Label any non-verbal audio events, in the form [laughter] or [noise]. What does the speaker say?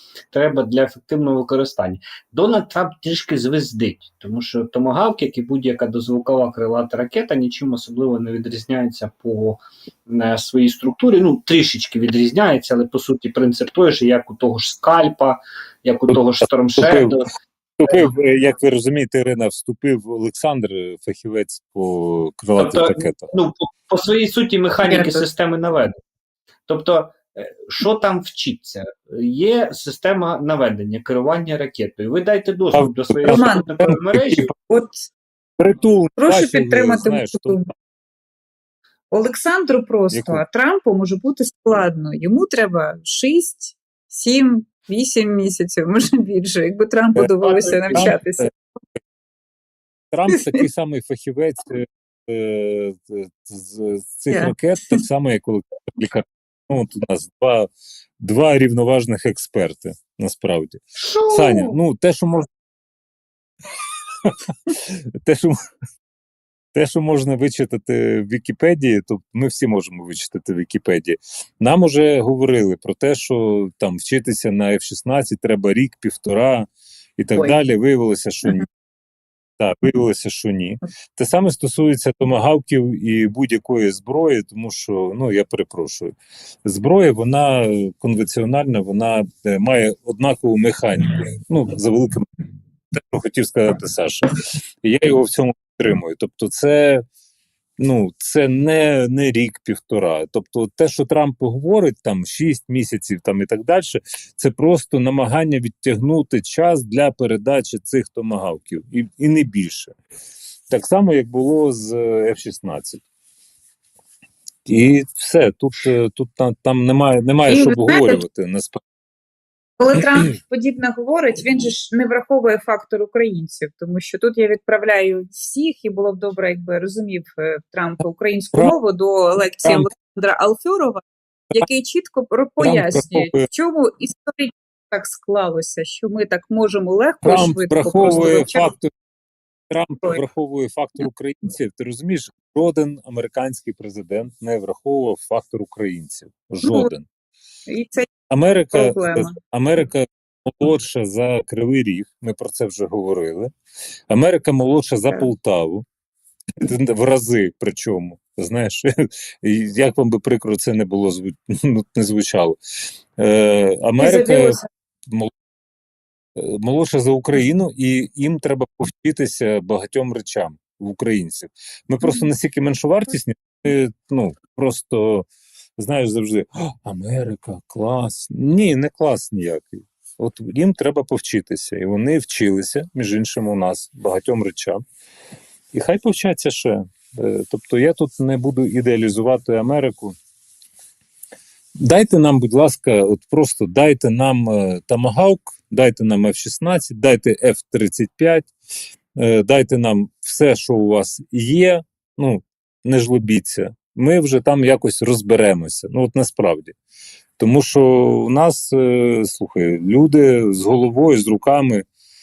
треба для ефективного використання. Дональд Трамп трішки звездить, тому що Томагавк, як і будь-яка дозвукова крилата ракета, нічим особливо не відрізняється по е, своїй структурі. Ну, трішечки відрізняється, але по суті принцип той же, як у того ж скальпа, як у того ж Стормшеду. Вступив, е, як ви розумієте, Ірина, вступив Олександр, фахівець по крилатих Тобто, ракетах. ну, по, своїй суті механіки системи наведення. Тобто, е, що там вчиться? Є система наведення, керування ракетою. Ви дайте доступ до своєї супутникової мережі. От Притул, прошу бачив, підтримати знаєш. Олександру просто, Яку? а Трампу може бути складно. Йому треба 6, 7, 8 місяців, може більше, якби Трампу Е, довелося навчатися. е, Трамп такий самий фахівець з, з цих ракет, так само, як Олександр Лікар. Ну, от у нас два, два рівноважних експерти, насправді. Саня, ну те, що можна. [laughs] те, що, те, що можна вичитати в Вікіпедії, то ми всі можемо вичитати в Вікіпедії. Нам уже говорили про те, що там вчитися на F-16 треба рік, півтора і так Ой. далі. Виявилося, що ні. [laughs] Так, виявилося, що ні. Те саме стосується томагавків і будь-якої зброї, тому що ну я перепрошую, зброя вона конвенціональна, вона е, має однакову механіку. Ну за великим хотів сказати Саша. І я його в цьому підтримую. Тобто, це. Ну, це не, не рік-півтора. Тобто, те, що Трамп говорить, там 6 місяців там і так далі, це просто намагання відтягнути час для передачі цих томагавків, і, і не більше. Так само, як було з е, F-16. І все, тут, е, тут там, там немає, немає І що обговорювати. Насправді. Коли Трамп подібне говорить, він же ж не враховує фактор українців, тому що тут я відправляю всіх, і було б добре, якби розумів е, Трамп українську мову до лекції Трамп- Олександра Алфьорова, який чітко пояснює, в чому історично так склалося, що ми так можемо легко Трамп швидко враховує фактор. Трамп враховує фактор українців. Ти розумієш, жоден американський президент не враховував фактор українців. Жоден. І це Америка, проблема. Америка молодша за Кривий Ріг. Ми про це вже говорили. Америка молодша за Полтаву. В рази причому. Знаєш, як вам би прикро це не було ну, не звучало. Е, Америка молодша за Україну, і їм треба повчитися багатьом речам в українців. Ми просто настільки меншовартісні, ну просто знаєш завжди Америка, клас. Ні, не клас ніякий. От їм треба повчитися, і вони вчилися, між іншим, у нас багатьом речам. І хай повчаться ще. Е, Тобто я тут не буду ідеалізувати Америку. Дайте нам, будь ласка, от просто дайте нам е, дайте нам F-16, дайте F-35, е, дайте нам все, що у вас є. Ну, не жлобіться. Ми вже там якось розберемося. Ну, от насправді. Тому що у нас, е, слухай, люди з головою, з руками